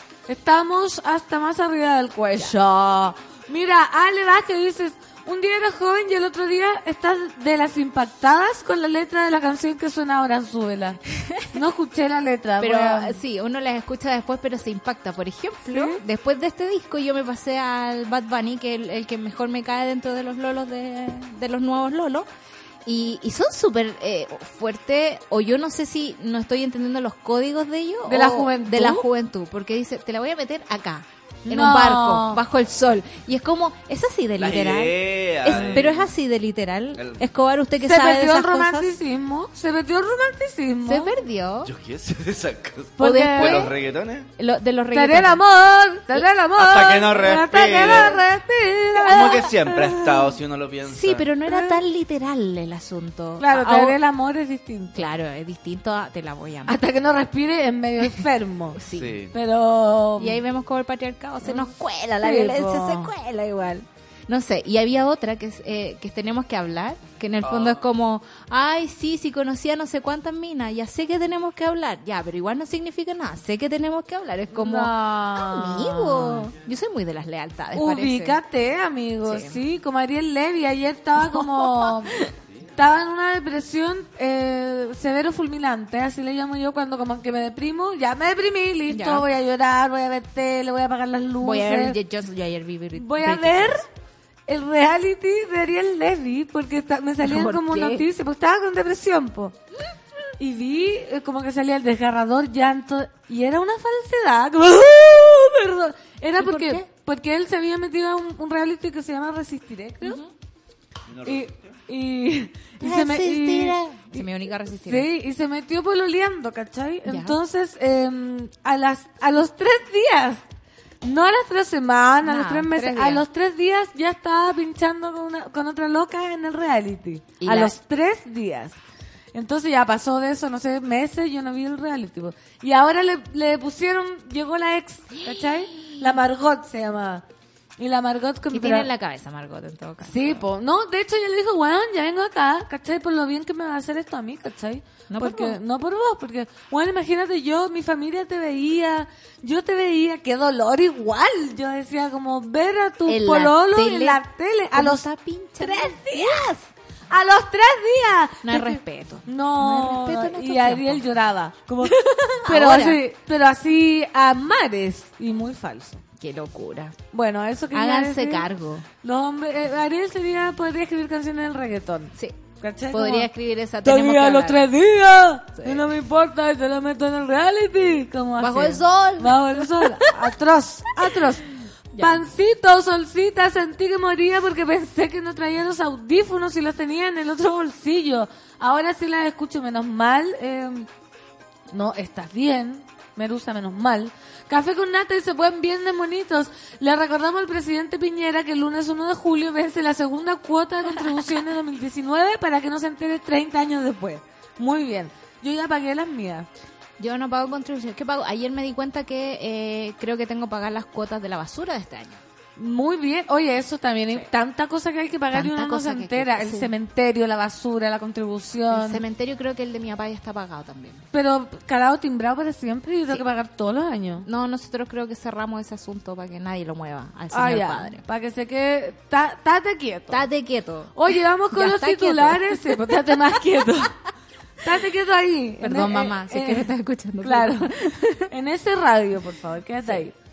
Estamos hasta más arriba del cuello. Mira, Ale Vázquez dices, un día eras joven y el otro día estás de las impactadas con la letra de la canción que suena ahora en Súbela. No escuché la letra. Pero weón. sí, uno las escucha después, pero se impacta. Por ejemplo, ¿Sí? después de este disco yo me pasé al Bad Bunny, que es el, el que mejor me cae dentro de los lolos de, de los nuevos lolos. Y, y son súper eh, fuertes, o yo no sé si no estoy entendiendo los códigos de ellos. ¿De la juventud? De la juventud, porque dice, te la voy a meter acá, en No. un barco, bajo el sol. Y es como, es así de literal. Es- pero es así de literal. El- Escobar, usted que se sabe de perdió el esas cosas, romanticismo. Se perdió el romanticismo. se perdió. Yo qué sé de esas cosas. ¿De los reggaetones? Lo- de los reggaetones. amor, tener amor. Hasta que no Hasta que respire. no respire. Como que siempre ha estado, si uno lo piensa. Sí, pero no era tan literal el asunto. Claro, Ah, tener el amor es distinto. Claro, es distinto a te la voy a amar. Hasta que no respire es medio enfermo. Sí. Sí. Pero... Y ahí vemos cómo el patriarcado se nos cuela, la Sí, violencia po. se cuela igual. No sé, y había otra que, eh, que tenemos que hablar, que en el fondo es como, ay, sí, si conocía no sé cuántas minas, ya sé que tenemos que hablar, ya, pero igual no significa nada, sé que tenemos que hablar, es como, No. amigo, yo soy muy de las lealtades, parece. Ubícate, amigo, Sí. sí. como Ariel Levy, ayer estaba como... Estaba en una depresión eh, severo fulminante, así le llamo yo cuando como que me deprimo, ya me deprimí, listo, Ya. voy a llorar, voy a ver tele, voy a apagar las luces. Voy a ver, yo, yo- ayer vi Voy a ver el reality de Ariel Levy porque me salían ¿Por como qué? noticias, porque estaba con depresión, po. Y vi eh, como que salía el desgarrador llanto y era una falsedad. Como, ¡ah! perdón. Era ¿Y por porque porque él se había metido a un, un reality que se llama Resistiré, creo. Y y, y se me y-. Se me única resistir. Sí, y se metió pololeando, ¿cachai? Ya. Entonces, eh, a las a los tres días, no a las tres semanas, a los tres meses, tres a los tres días ya estaba pinchando con, una, con otra loca en el reality. Y a la- los tres días. Entonces ya pasó de eso, no sé, meses, yo no vi el reality. po. Y ahora le, le pusieron, llegó la ex, ¿cachai? La Margot se llamaba. Y la Margot ¿Qué tiene en la cabeza Margot en todo caso? Sí, po. No, de hecho yo le dije, weón, ya vengo acá, ¿cachai? Por lo bien que me va a hacer esto a mí, ¿cachai? No por porque, vos. No por vos, porque, bueno, imagínate yo, mi familia te veía, yo te veía, qué dolor igual. Yo decía, como ver a tu En la pololo tele, en la tele a ¿cómo los tres días. A los tres días. No hay respeto. No, No hay respeto y Ariel lloraba. Como, pero, así, pero así a mares y muy falso. Qué locura. Bueno, eso que Háganse cargo. Los hombres, eh, Ariel sería, podría escribir canciones del reggaetón. Sí. ¿Cachai? Podría Como, escribir esa. tenemos Todavía que a los tres días. Y no me importa, yo lo meto en el reality. Como Bajo así. el sol. Bajo el sol. Atroz, atroz. Ya. Pancito, solcita, sentí que moría porque pensé que no traía los audífonos y los tenía en el otro bolsillo. Ahora sí las escucho menos mal. eh, no, estás bien. Merusa, menos mal. Café con nata y se pueden bien de bonitos. Le recordamos al presidente Piñera que el lunes 1 de julio vence la segunda cuota de contribución de 2019 para que no se entere 30 años después. Muy bien. Yo ya pagué las mías. Yo no pago contribución. ¿Qué pago? Ayer me di cuenta que eh, creo que tengo que pagar las cuotas de la basura de este año. Muy bien. Oye, eso también hay tanta cosa que hay que pagar y no se cosa que entera. El sí. cementerio, la basura, la contribución. El cementerio creo que el de mi papá ya está pagado también. Pero calado timbrado para siempre y yo tengo que pagar todos los años. No, nosotros creo que cerramos ese asunto para que nadie lo mueva al señor Ah, ya. padre. Para que se quede... ta- Tate quieto. Estate quieto. Oye, vamos con los quieto. titulares. Sí, pues estate más quieto. Estate quieto ahí. Perdón, En- mamá, eh, si es que eh, me estás escuchando. Claro. en ese radio, por favor, quédate ahí.